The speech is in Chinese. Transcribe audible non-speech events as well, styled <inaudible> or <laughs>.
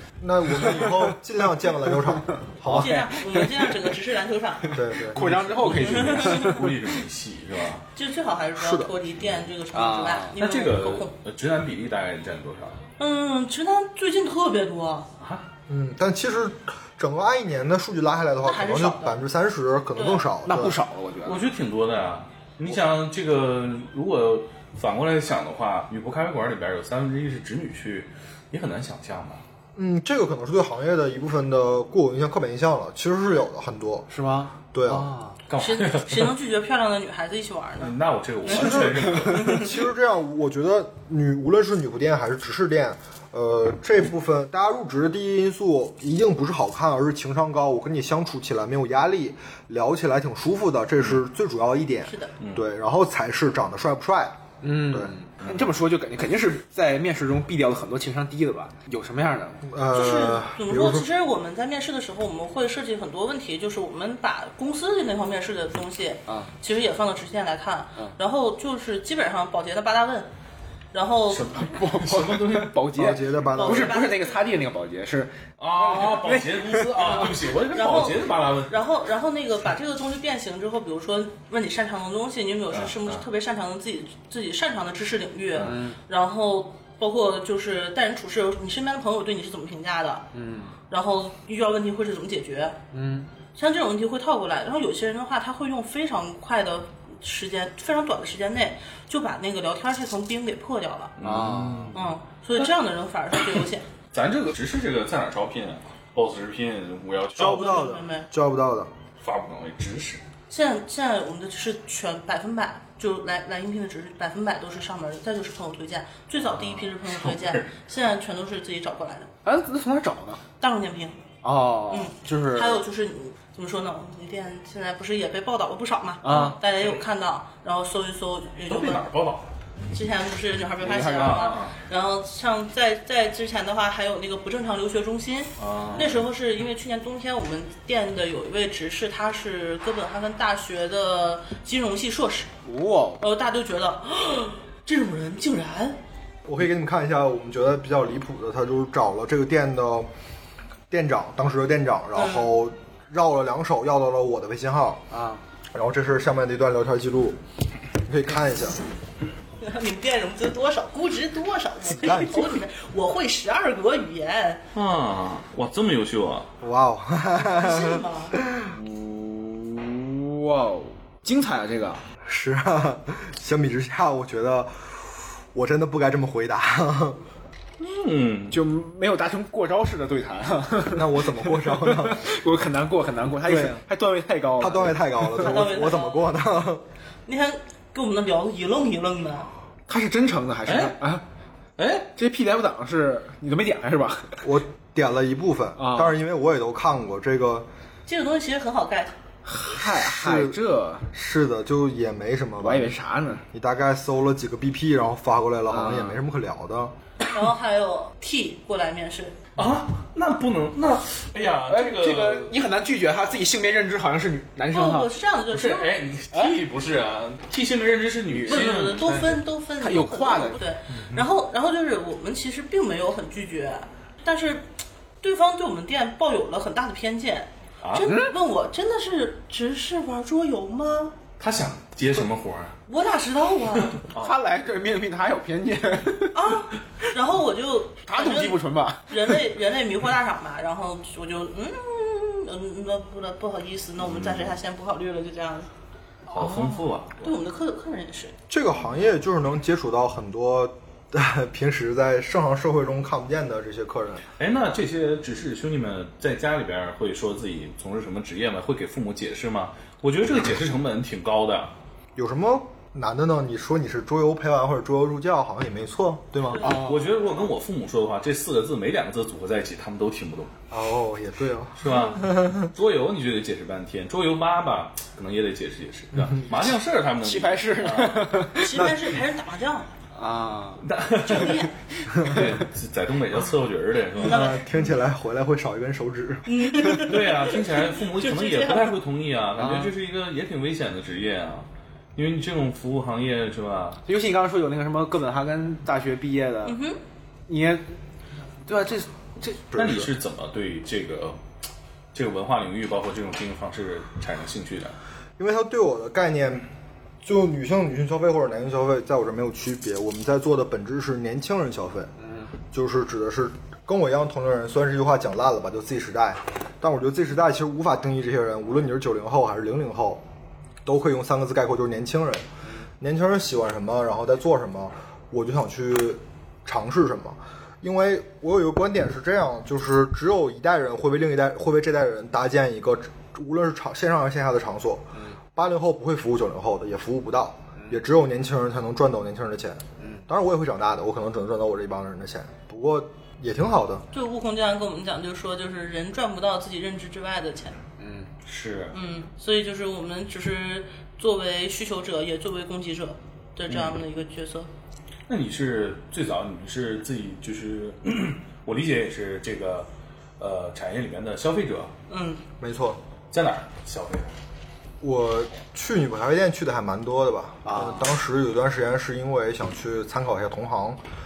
那我们以后尽量建个篮球 <laughs> 场，好吧？尽量我们尽量整个直视篮球场，对对，扩张之后可以去。估计是没戏是吧？就最好还是说要脱离电这个场景之外啊，因那为这我不个够呃直男比例大概占多少嗯，直男最近特别多，啊？嗯，但其实整个二一年的数据拉下来的话，那还可能是就少的百分之三十，可能更少。那对不少了，我觉我得。觉得挺多的呀。你想这个，如果反过来想的话，女仆咖啡馆里边有三分之一是直女去，也很难想象吧？嗯，这个可能是对行业的一部分的固有印象、刻板印象了，其实是有的很多。是吗？对哦啊，啊，干嘛谁呀？谁能拒绝漂亮的女孩子一起玩呢？那我这个我完全认 <laughs> 可。其实这样，我觉得女无论是女仆店还是直视店，呃，这部分大家入职的第一因素一定不是好看，而是情商高。我跟你相处起来没有压力，聊起来挺舒服的，这是最主要一点。是的，对，然后才是长得帅不帅。嗯，对那你这么说就感觉肯定是在面试中避掉了很多情商低的吧？有什么样的？就是呃，怎比么如说？说其实我们在面试的时候，我们会设计很多问题，就是我们把公司的那方面试的东西啊，其实也放到直线来看。然后就是基本上保洁的八大问，然后保 <laughs> 什么东西？ <laughs> 保洁？保洁的吧，不是不是那个擦地那个保洁，是啊，保洁公司啊，对不起，我这个然后保洁的巴拉问。然后然后那个把这个东西变形之后，比如说问你擅长的东西，你有没有什什么嗯特别擅长的自己自己擅长的知识领域？然后包括就是待人处事，你身边的朋友对你是怎么评价的？嗯，然后遇到问题会是怎么解决？嗯，像这种问题会套过来。然后有些人的话，他会用非常快的时间，非常短的时间内就把那个聊天这层冰给破掉了。啊，嗯，所以这样的人反而是最优险。咱这个只是这个在哪儿招聘啊？boss 直聘五幺招九不到的明白，招不到的。发布岗位知识。现在现在我们的是全百分百，就来来应聘的只是百分百都是上门儿，再就是朋友推荐。最早第一批是朋友推哦荐， <laughs> 现在全都是自己找过来的。啊，那从哪儿找呢？大众点评，哦嗯，就是还有就是你怎么说呢？我们店现在不是也被报道了不少嘛？啊，大家也有看到，然后搜一搜，也就都被问哪儿报道？之前不是女孩被发现女了孩啊啊吗？然后像在在之前的话，还有那个不正常留学中心，啊那时候是因为去年冬天我们店的有一位执事，他是哥本哈根大学的金融系硕士，然哇，后呃大家都觉得啊这种人竟然我可以给你们看一下，我们觉得比较离谱的，他就是找了这个店的店长，当时的店长，然后绕了两手要到了我的微信号，啊，然后这是下面的一段聊天记录，你可以看一下。 <laughs> 你们店融资多少，估值多少，我可 <laughs> 以投你们，我会十二国语言，啊，哇，这么优秀啊！哇哦， <laughs> 信吗？哇哦，精彩啊这个！是啊，相比之下，我觉得我真的不该这么回答。 <laughs> 嗯，就没有达成过招式的对谈， <laughs> 那我怎么过招呢？我很难过，很难过。他也是对还段位太高了，他段位太高了，对段位太高我我怎么过呢？ <laughs> 那天跟我们聊得一愣一愣的，他是真诚的还是哎啊？哎，这 PDF 档是你都没点开是吧？我点了一部分啊，但是因为我也都看过这个，这个东西其实很好 get，嗨 <laughs> 嗨，这是的，就也没什么吧。我还以为啥呢？你大概搜了几个 BP，然后发过来了，好像也没什么可聊的。然后还有 T 过来面试，啊，那不能，那哎呀，哎，个这个你很难拒绝他自己性别认知好像是女男生哦，哈我，是这样的，就不是是哎，你 T 不是啊，T 性别认知是女不性是不是，，都分都分，嗯它有跨的嗯对。然后然后就是我们其实并没有很拒绝，但是对方对我们店抱有了很大的偏见。啊真的问我真的是只是玩桌游吗？他想接什么活儿啊？我哪知道啊他来这面对他有偏 <laughs> 见，啊！然后我就 <laughs> 他动机不纯吧？人类人类迷惑大赏嘛，然后我就嗯嗯，那不那不好意思，那我们暂时还先不考虑了，就这样子。好丰富啊！对我们的客客人也是，这个行业就是能接触到很多 <laughs> 平时在正常社会中看不见的这些客人。哎，那这些执事兄弟们在家里边会说自己从事什么职业吗？会给父母解释吗？我觉得这个解释成本挺高的。有什么难的呢？你说你是桌游陪玩或者桌游入教，好像也没错，对吗？啊我觉得如果跟我父母说的话，这四个字每两个字组合在一起，他们都听不懂，哦，也对哦。是 <laughs> 吧？桌游你就得解释半天，桌游妈妈可能也得解释解释，是吧？麻将事儿他们能棋牌室呢？棋牌室陪人打麻将，啊，教练，对，在东北叫伺候局儿的是吧？那听起来回来会少一根手指。对啊，听起来父母可能就也这样不太会同意啊，感觉这是一个也挺危险的职业啊，因为你这种服务行业是吧？ <laughs> 尤其你刚刚说有那个什么哥本哈根大学毕业的，你也对啊吧？这这那你是怎么对这个这个文化领域，包括这种经营方式产生兴趣的？因为它对我的概念，就女性女性消费或者男性消费，在我这儿没有区别。我们在做的本质是年轻人消费，就是指的是跟我一样同龄人。虽然这句话讲烂了吧，就 Z 时代，但我觉得 Z 时代其实无法定义这些人，无论你是九零后还是零零后，都可以用三个字概括，就是年轻人。年轻人喜欢什么，然后在做什么，我就想去尝试什么。因为我有一个观点是这样，就是只有一代人会为另一代会为这代人搭建一个，无论是场线上还是线下的场所。八零后不会服务九零后的，也服务不到，也只有年轻人才能赚到年轻人的钱。当然我也会长大的，我可能只能赚到我这帮人的钱，不过也挺好的。就悟空经常跟我们讲，就是说，就是人赚不到自己认知之外的钱，是，嗯，所以就是我们只是作为需求者，也作为供给者的这样的一个角色。那你是最早你是自己就是， <clears throat> 我理解也是这个呃产业里面的消费者，嗯，没错，在哪儿消费的？我去女仆咖啡店去的还蛮多的吧。啊呃当时有段时间是因为想去参考一下同行。